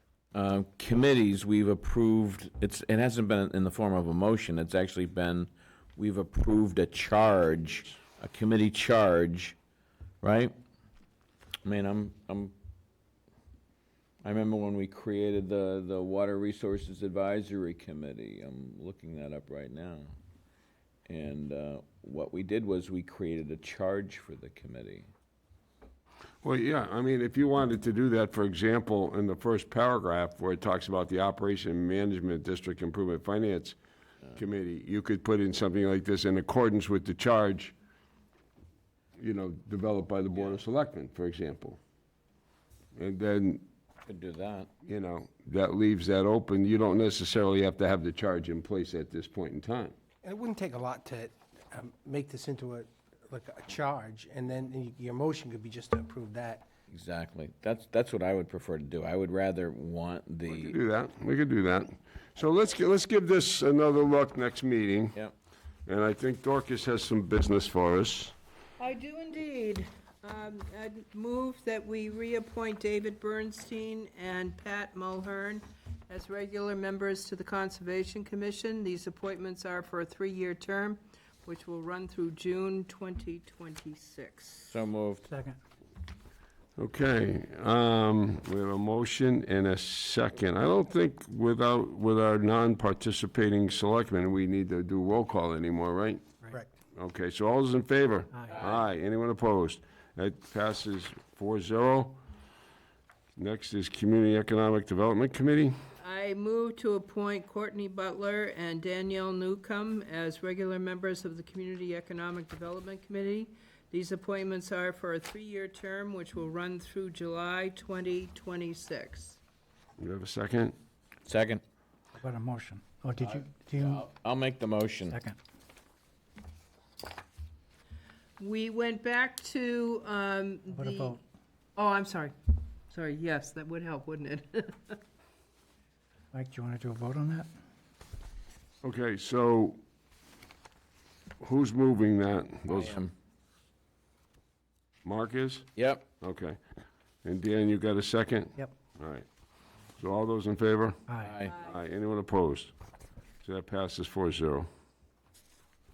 uh, committees, we've approved, it's, it hasn't been in the form of a motion, it's actually been, we've approved a charge, a committee charge, right? I mean, I'm, I'm, I remember when we created the, the Water Resources Advisory Committee, I'm looking that up right now. And uh, what we did was we created a charge for the committee. well, yeah, I mean, if you wanted to do that, for example, in the first paragraph where it talks about the Operation and Management District Improvement Finance Committee, you could put in something like this in accordance with the charge, you know, developed by the Board of Selectmen, for example. And then, Could do that. you know, that leaves that open. You don't necessarily have to have the charge in place at this point in time. It wouldn't take a lot to um, make this into a, like a charge, and then y- your motion could be just to approve that. Exactly. That's, that's what I would prefer to do. I would rather want the, Do that, we could do that. So let's, gi- let's give this another look next meeting. Yep. And I think Dorcas has some business for us. I do indeed. Um, I'd move that we reappoint David Bernstein and Pat Mulhern as regular members to the Conservation Commission. These appointments are for a three-year term, which will run through June 2026. so moved. Second. Okay, um, we have a motion and a second. I don't think without, with our non-participating selectmen, we need to do roll call anymore, right? Correct. Okay, so all those in favor? Aye. anyone opposed? That passes four zero. Next is Community Economic Development Committee. I move to appoint Courtney Butler and Danielle Newcomb as regular members of the Community Economic Development Committee. These appointments are for a three-year term, which will run through July 2026. Do you have a second? Second. What a motion. Oh, did you, do you, I'll make the motion. second? We went back to um, the... What about, Oh, I'm sorry. Sorry, yes, that would help, wouldn't it? Mike, do you want to do a vote on that? Okay, so who's moving that? Those, Um, Mark is? Yep. Okay. And Dan, you got a second? Yep. All right. So all those in favor? Aye. Aye. Aye. Anyone opposed? So that passes four zero.